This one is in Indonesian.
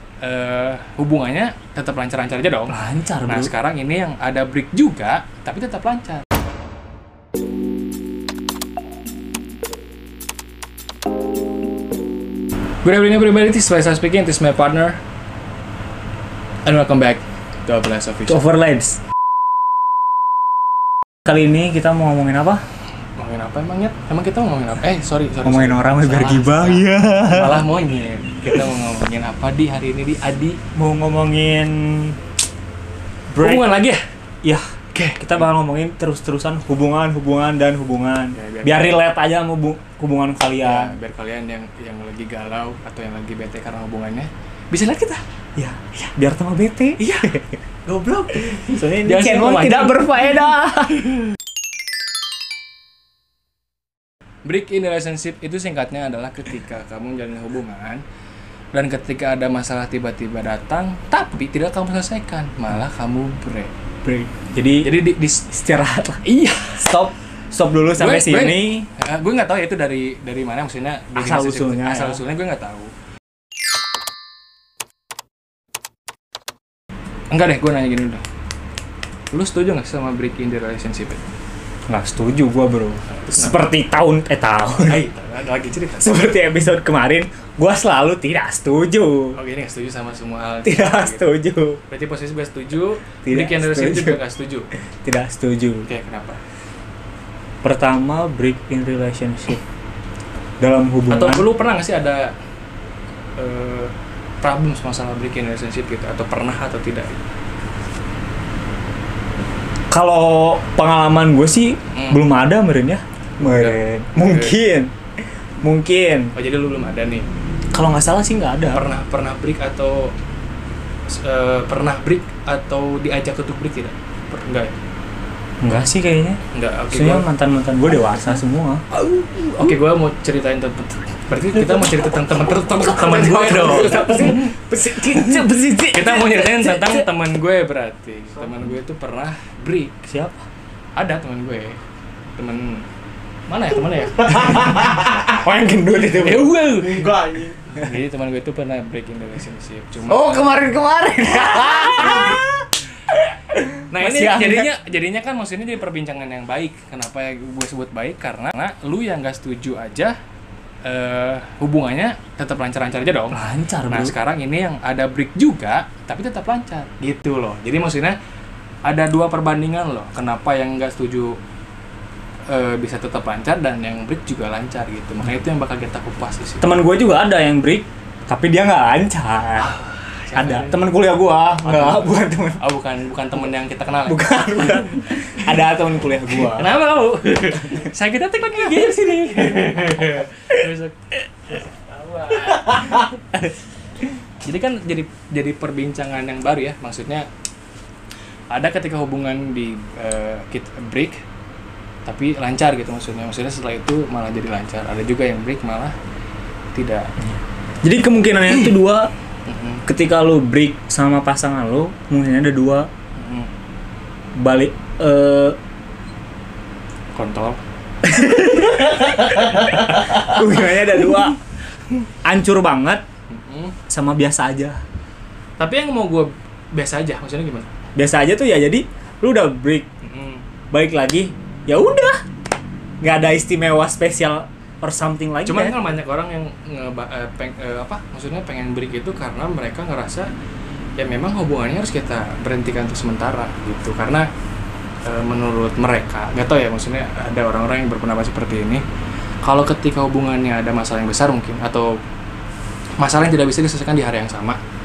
eh, hubungannya tetap lancar-lancar aja dong. lancar Nah bro sekarang ini yang ada break juga, tapi tetap lancar. Good evening everybody, this is Faisal speaking, this is my partner And welcome back to Avalanche to Official overlaps kali ini kita mau ngomongin apa Ngomongin apa emang Nyet? Emang kita mau ngomongin apa? Eh sorry, sorry ngomongin sorry. orang biar Salah, gibah salah. iya Malah monyet Kita mau ngomongin apa di hari ini di Adi mau ngomongin break Hubungan lagi ya? ya Oke kita bakal ngomongin terus-terusan hubungan hubungan dan hubungan Ya, biar- biar relate aja sama hubu- ya hubungan kalian biar kalian yang yang lagi galau atau yang lagi bete karena hubungannya bisa lihat kita ya biar tambah bete iya goblok soalnya ini Jangan channel semua tidak wajib. berfaedah break in relationship itu singkatnya adalah ketika kamu menjalin hubungan dan ketika ada masalah tiba-tiba datang tapi tidak kamu selesaikan malah kamu break break jadi jadi di, di istirahat lah iya stop stop dulu sampai Break, break. sini Eh, gue nggak tahu ya itu dari dari mana maksudnya di Asal relationship- usulnya ya. asal usulnya gue nggak tahu enggak deh gue nanya gini dulu lu setuju nggak sama break in the relationship it? nggak setuju gua bro seperti tahun eh tahun Hai, ada lagi cerita seperti episode kemarin gua selalu tidak setuju oke ini Oh, nggak setuju sama semua hal tidak Gitu. setuju berarti posisi gue setuju Tidak break in the relationship setuju. juga nggak setuju oke tidak setuju kenapa pertama break in relationship dalam hubungan atau lu pernah nggak sih ada eh, problem masalah break in relationship gitu atau pernah atau tidak gitu? kalau pengalaman gue sih Hmm. belum ada meren ya meren mungkin mungkin oh jadi lu belum ada nih Nah. kalau nggak salah sih nggak ada pernah pernah break atau eh, pernah break atau diajak untuk break tidak Per- enggak ya? nggak sih kayaknya enggak oke soalnya gua- mantan mantan gue dewasa semua oke gua mau ceritain tentang berarti kita mau cerita tentang teman ter- teman teman gue dong kita mau ceritain tentang teman gue berarti teman gue itu pernah break siapa ada teman gue teman mana ya temannya ya oh yang gendut itu ya wow. enggak jadi teman gue itu pernah break in the relationship cuma oh kemarin kemarin Nah ini Masih hangat. jadinya jadinya kan maksudnya jadi perbincangan yang baik. Kenapa ya gue sebut baik? Karena lu yang nggak setuju aja eh hubungannya tetap lancar-lancar aja dong. lancar Nah bro sekarang ini yang ada break juga, tapi tetap lancar. Gitu loh. Jadi maksudnya ada dua perbandingan loh. Kenapa yang nggak setuju eh, bisa tetap lancar dan yang break juga lancar gitu. Makanya itu yang bakal kita kupas di sini. teman gue juga ada yang break tapi dia nggak lancar Ah, Siapa ada ini? teman kuliah gua nggak teman- bukan teman Oh bukan bukan temen yang kita kenal. ya? bukan bukan ada teman kuliah gua Kenapa kamu? Sakit hati pakai gigi di sini. Besok. jadi kan jadi jadi perbincangan yang baru ya. Maksudnya ada ketika hubungan di eh, kit break tapi lancar gitu maksudnya. Maksudnya setelah itu malah jadi lancar. Ada juga yang break malah tidak. jadi kemungkinannya itu dua Mhm, ketika lu break sama pasangan lu mungkin ada dua mhm. balik eh Kontol. kemungkinannya ada dua hancur banget Mhm. sama biasa aja Tapi yang mau gue biasa aja maksudnya gimana? biasa aja tuh ya jadi lu udah break Mhm. balik lagi ya udah nggak ada istimewa spesial or something lagi Cuman ya. kan banyak orang yang ngeba- eh, peng- eh, apa maksudnya pengen break itu karena mereka ngerasa ya memang hubungannya harus kita berhentikan untuk sementara gitu karena eh, menurut mereka nggak tahu ya maksudnya ada orang-orang yang berpendapat seperti ini kalau ketika hubungannya ada masalah yang besar mungkin atau masalah yang tidak bisa diselesaikan di hari yang sama